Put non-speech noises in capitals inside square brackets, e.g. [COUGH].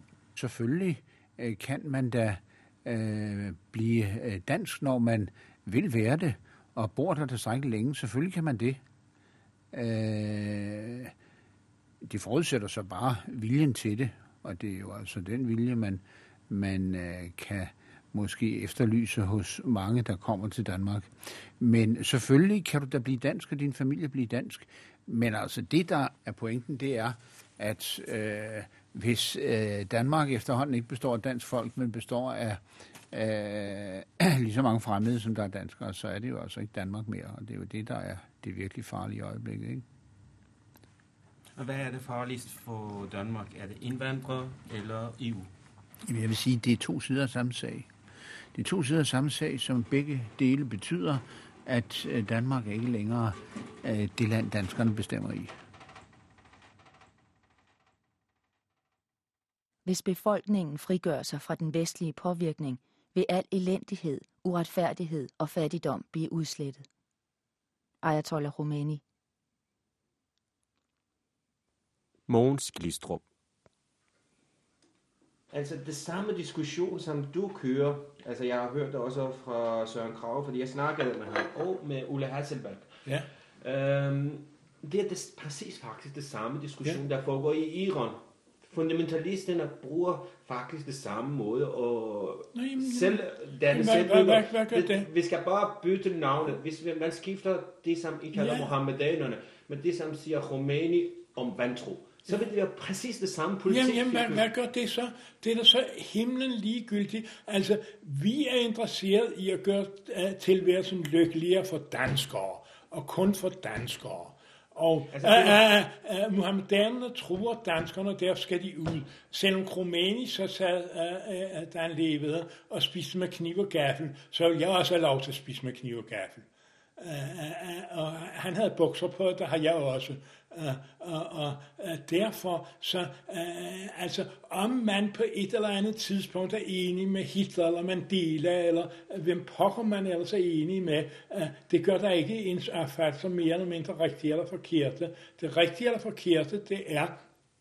Selvfølgelig øh, kan man da øh, blive øh, dansk, når man vil være det, og bor der tilstrækkeligt længe. Selvfølgelig kan man det. Øh, det forudsætter så bare viljen til det, og det er jo altså den vilje, man, man øh, kan måske efterlyse hos mange, der kommer til Danmark. Men selvfølgelig kan du da blive dansk, og din familie blive dansk. Men altså det, der er pointen, det er, at øh, hvis øh, Danmark efterhånden ikke består af dansk folk, men består af øh, [CLEARS THROAT] lige så mange fremmede, som der er danskere, så er det jo altså ikke Danmark mere. Og det er jo det, der er det virkelig farlige i øjeblikket. Ikke? Og hvad er det farligst for Danmark? Er det indvandrere eller EU? Jamen, jeg vil sige, det er to sider af samme sag. Det er to sider af samme sag, som begge dele betyder, at øh, Danmark er ikke længere øh, det land, danskerne bestemmer i. Hvis befolkningen frigør sig fra den vestlige påvirkning, vil al elendighed, uretfærdighed og fattigdom blive udslettet. Ayatollah Khomeini Mogens Glistrup Altså det samme diskussion, som du kører, altså jeg har hørt det også fra Søren Krav, fordi jeg snakkede med ham, og med Ulla Hasselberg. Ja. Øhm, det er det, præcis faktisk det samme diskussion, ja. der foregår i Iran. Fundamentalisterne bruger faktisk det samme måde, og Nå, jamen, selv danne hvad, hvad, hvad, hvad gør det? Vi skal bare bytte navnet. Hvis man skifter det, som I kalder ja. Mohammedanerne, men det, som siger Khomeini om vantro, så vil det være præcis det samme politik. Jamen, jamen hvad, hvad gør det så? Det er da så himlen ligegyldigt. Altså, vi er interesseret i at gøre uh, tilværelsen lykkeligere for danskere, og kun for danskere. Og Altså, altså, det uh, uh, uh, muhammedanerne truer danskerne, og der skal de ud. Selvom Khomeini så sad, uh, uh, da han levede, og spiste med kniv og gaffel, så vil jeg også have lov til at spise med kniv og gaffel. Uh, uh, og han havde bukser på, der har jeg også. Uh, og, og derfor så, uh, altså om man på et eller andet tidspunkt er enig med Hitler eller Mandela, eller uh, hvem pokker man ellers er enig med, uh, det gør der ikke ens opfattelse mere eller mindre rigtigt eller forkerte. Det rigtige eller forkerte, det er,